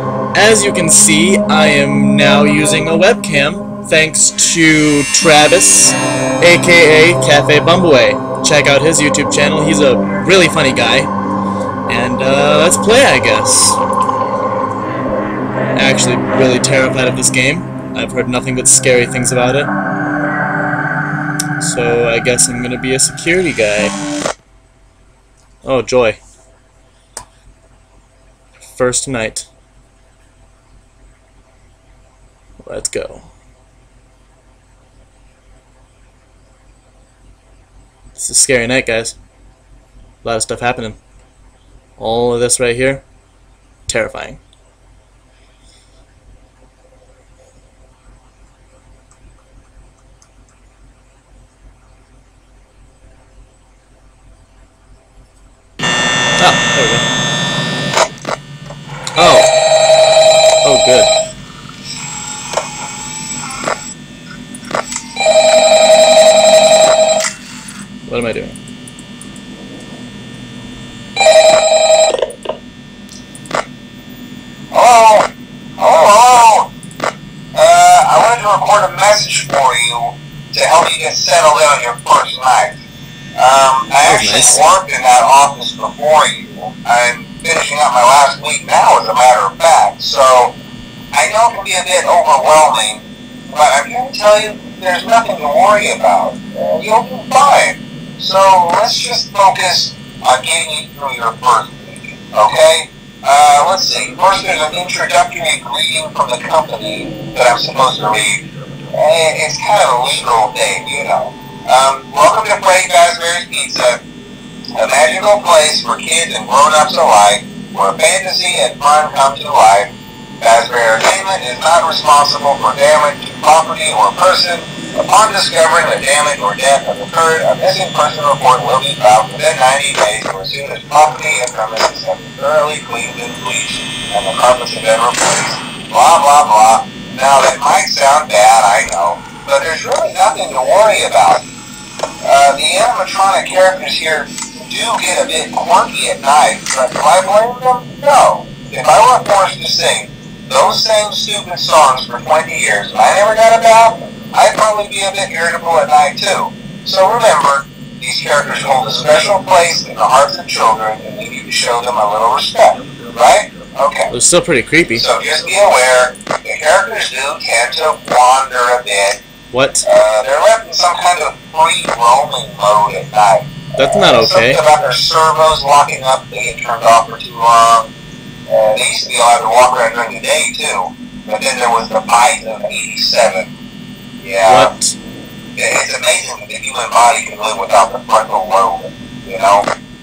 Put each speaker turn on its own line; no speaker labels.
As you can see, I am now using a webcam thanks to Travis, aka Cafe Bumbaway. Check out his YouTube channel, he's a really funny guy. And uh, let's play, I guess. Actually, really terrified of this game. I've heard nothing but scary things about it. So I guess I'm gonna be a security guy. Oh, joy. First night. Let's go. It's a scary night, guys. A lot of stuff happening. All of this right here, terrifying. Oh, there we go. Oh. Oh, good. What am I doing?
Hello? Hello? Uh, I wanted to record a message for you to help you get settled in on your first night. Um, I actually
nice.
worked in that office before you. I'm finishing up my last week now, as a matter of fact, so I know it can be a bit overwhelming, but here to tell you there's nothing to worry about. You'll be fine. So let's just focus on getting you through your first week, okay? Uh, let's see. First, there's an introductory greeting from the company that I'm supposed to read. Eh, It's kind of a legal thing, you know. Um, welcome to Freddy Fazbear's Pizza, a magical place for kids and grown-ups alike, where fantasy and fun come to life. Fazbear Entertainment is not responsible for damage to property or person. Upon discovering that damage or death has occurred, a missing person report will be filed within 90 days or as soon as property and premises have been thoroughly cleaned and bleached and the carpets have been replaced. Blah, blah, blah. Now, that might sound bad, I know, but there's really nothing to worry about. Uh, the animatronic characters here do get a bit quirky at night, but do I blame them? No. If I were forced to sing those same stupid songs for 20 years and I never got a bath, I'd probably be a bit irritable at night too. So remember, these characters hold a special place in the hearts of children and we need to show them a little respect, right? Okay.
It was still pretty creepy.
So just be aware, the characters do tend to wander a bit.
What?
Uh, they're left in some kind of free roaming mode at night.
That's not okay.
Something about their servos locking up, they get turned off for too long. Uh, they used to be allowed to walk around during the day too. But then there was the bite of 87. Yeah.
What?
Yeah, It's amazing that the human body can live without the frontal lobe, you know?